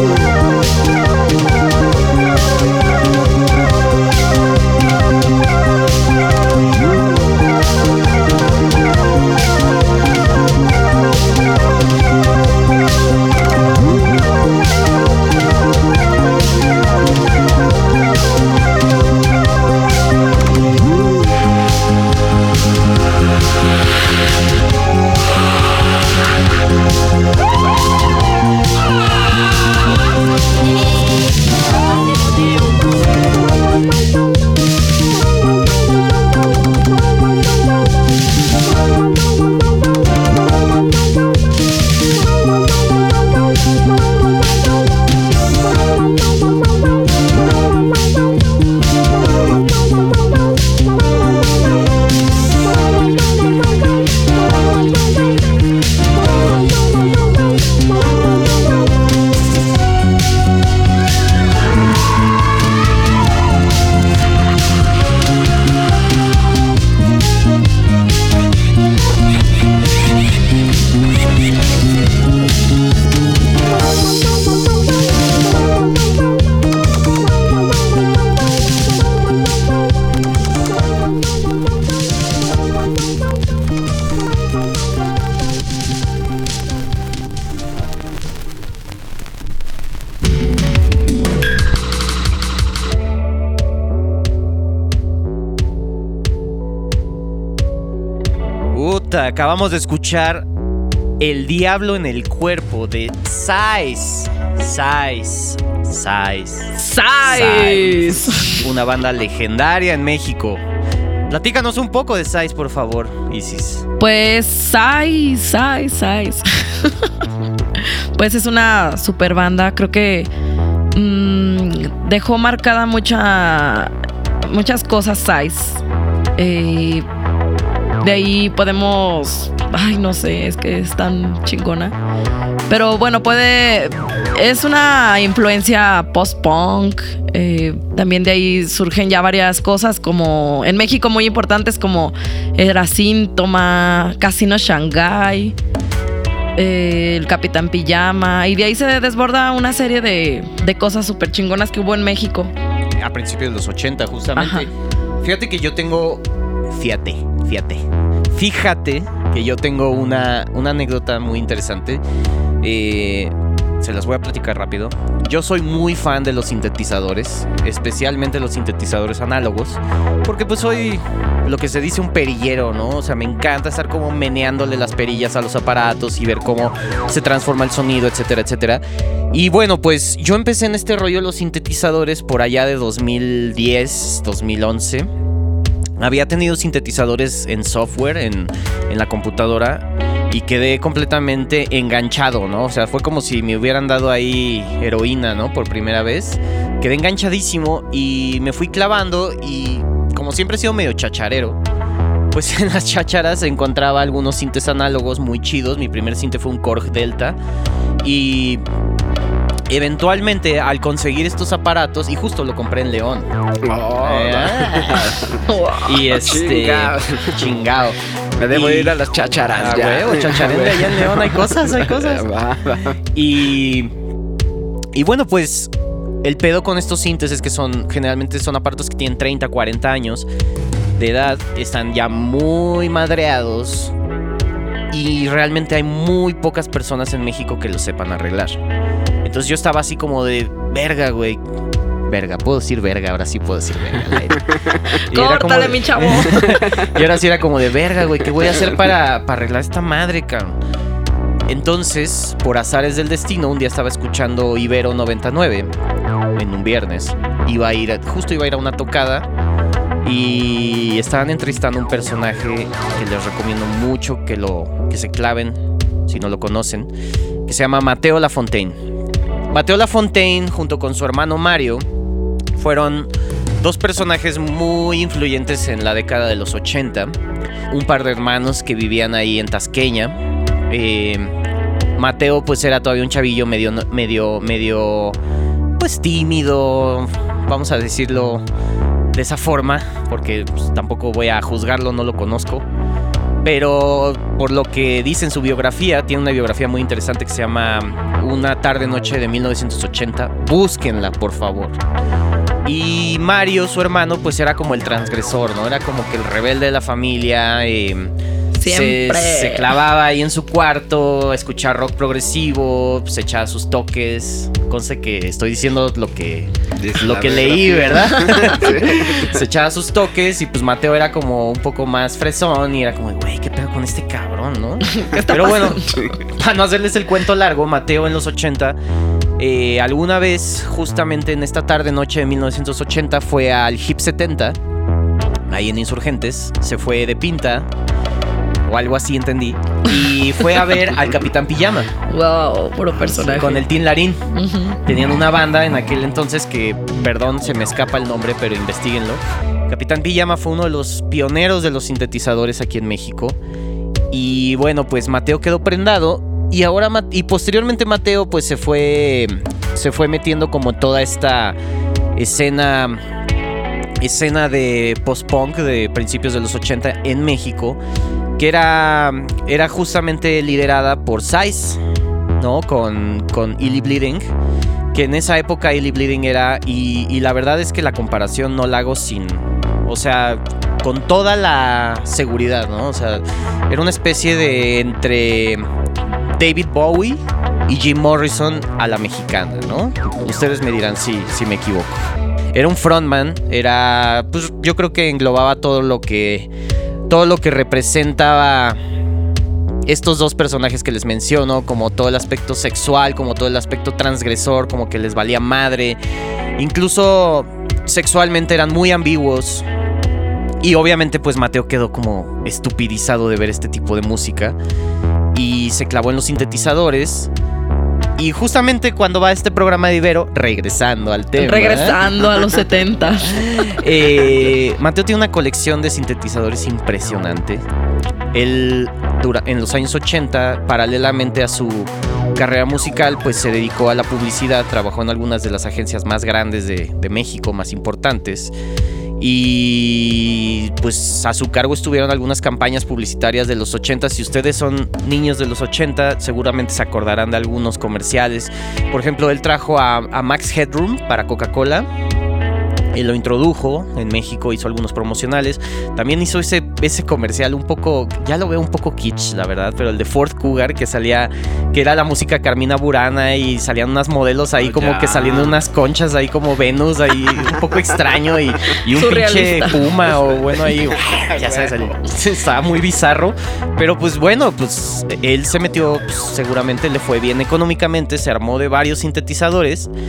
Acabamos de escuchar El Diablo en el Cuerpo de Size. Size. Size. ¡Size! Una banda legendaria en México. Platícanos un poco de Size, por favor, Isis. Pues Size, Size, Size. pues es una super banda. Creo que mm, dejó marcada mucha, muchas cosas Size. Eh, de ahí podemos. Ay, no sé, es que es tan chingona. Pero bueno, puede. Es una influencia post-punk. eh, también de ahí surgen ya varias cosas como. En México muy importantes como Era Síntoma, Casino Shanghai, eh, El Capitán Pijama. Y de ahí se desborda una serie de, de cosas súper chingonas que hubo en México. A principios de los 80, justamente. Ajá. Fíjate que yo tengo. Fíjate, fíjate. Fíjate que yo tengo una, una anécdota muy interesante. Eh, se las voy a platicar rápido. Yo soy muy fan de los sintetizadores, especialmente los sintetizadores análogos, porque pues soy lo que se dice un perillero, ¿no? O sea, me encanta estar como meneándole las perillas a los aparatos y ver cómo se transforma el sonido, etcétera, etcétera. Y bueno, pues yo empecé en este rollo de los sintetizadores por allá de 2010, 2011. Había tenido sintetizadores en software, en, en la computadora, y quedé completamente enganchado, ¿no? O sea, fue como si me hubieran dado ahí heroína, ¿no? Por primera vez. Quedé enganchadísimo y me fui clavando y como siempre he sido medio chacharero, pues en las chacharas encontraba algunos sintes análogos muy chidos. Mi primer sinte fue un Korg Delta y eventualmente al conseguir estos aparatos, y justo lo compré en León. Oh, Eh, y este chingao. Me debo Y- ir a las chacharas. Ah, ya. huevo, chacharende allá en León hay cosas, hay cosas. Va, va. Y, y bueno, pues el pedo con estos sintes es que son generalmente son aparatos que tienen 30, 40 años de edad, están ya muy madreados y realmente hay muy pocas personas en México que lo sepan arreglar. Entonces yo estaba así como de verga, güey. Verga, puedo decir verga, ahora sí puedo decir verga. era como Córtale, de- mi chavo. y ahora sí era como de verga, güey, ¿qué voy a hacer para, para arreglar esta madre, cabrón? Entonces, por azares del destino, un día estaba escuchando Ibero 99 en un viernes. Iba a ir, a- justo iba a ir a una tocada y estaban entrevistando un personaje que les recomiendo mucho que lo que se claven si no lo conocen, que se llama Mateo Lafontaine. Mateo Lafontaine junto con su hermano Mario fueron dos personajes muy influyentes en la década de los 80. Un par de hermanos que vivían ahí en Tasqueña. Eh, Mateo pues era todavía un chavillo medio, medio, medio, pues tímido, vamos a decirlo de esa forma, porque pues, tampoco voy a juzgarlo, no lo conozco. Pero por lo que dice en su biografía, tiene una biografía muy interesante que se llama Una tarde noche de 1980. Búsquenla, por favor. Y Mario, su hermano, pues era como el transgresor, ¿no? Era como que el rebelde de la familia. eh, Siempre. Se, se clavaba ahí en su cuarto a escuchar rock progresivo, se echaba sus toques. Conste que estoy diciendo lo que, Dice lo que leí. ¿verdad? se echaba sus toques y pues Mateo era como un poco más fresón y era como, güey, ¿qué pedo con este cabrón, no? Pero bueno, para no hacerles el cuento largo, Mateo en los 80, eh, alguna vez, justamente en esta tarde, noche de 1980, fue al Hip 70, ahí en Insurgentes, se fue de pinta, o algo así entendí, y fue a ver al Capitán Pijama Wow, puro personaje. con el Tin Larín. Tenían una banda en aquel entonces que, perdón, se me escapa el nombre, pero investiguenlo. Capitán Pijama fue uno de los pioneros de los sintetizadores aquí en México. Y bueno, pues Mateo quedó prendado y ahora y posteriormente Mateo pues se fue se fue metiendo como toda esta escena escena de post-punk de principios de los 80 en México que era era justamente liderada por Size, ¿no? Con con Bleeding que en esa época Illy Bleeding era y, y la verdad es que la comparación no la hago sin o sea con toda la seguridad, ¿no? O sea, era una especie de entre David Bowie y Jim Morrison a la mexicana, ¿no? Ustedes me dirán si, si me equivoco. Era un frontman, era, pues yo creo que englobaba todo lo que todo lo que representaba estos dos personajes que les menciono, como todo el aspecto sexual, como todo el aspecto transgresor, como que les valía madre, incluso sexualmente eran muy ambiguos. Y obviamente pues Mateo quedó como estupidizado de ver este tipo de música y se clavó en los sintetizadores. Y justamente cuando va a este programa de Ibero, regresando al tema. Regresando a los 70. eh, Mateo tiene una colección de sintetizadores impresionante. Él, en los años 80, paralelamente a su carrera musical, pues se dedicó a la publicidad, trabajó en algunas de las agencias más grandes de, de México, más importantes. Y pues a su cargo estuvieron algunas campañas publicitarias de los 80. Si ustedes son niños de los 80, seguramente se acordarán de algunos comerciales. Por ejemplo, él trajo a, a Max Headroom para Coca-Cola. Él lo introdujo en México, hizo algunos promocionales. También hizo ese, ese comercial un poco, ya lo veo un poco kitsch, la verdad, pero el de Ford Cougar, que salía, que era la música Carmina Burana y salían unas modelos ahí Oh, como ya. que saliendo unas conchas ahí como Venus, ahí un poco extraño y, y un pinche puma o bueno ahí, ya sabes, el- estaba muy bizarro. Pero pues bueno, pues él se metió, pues, seguramente le fue bien económicamente, se armó de varios sintetizadores.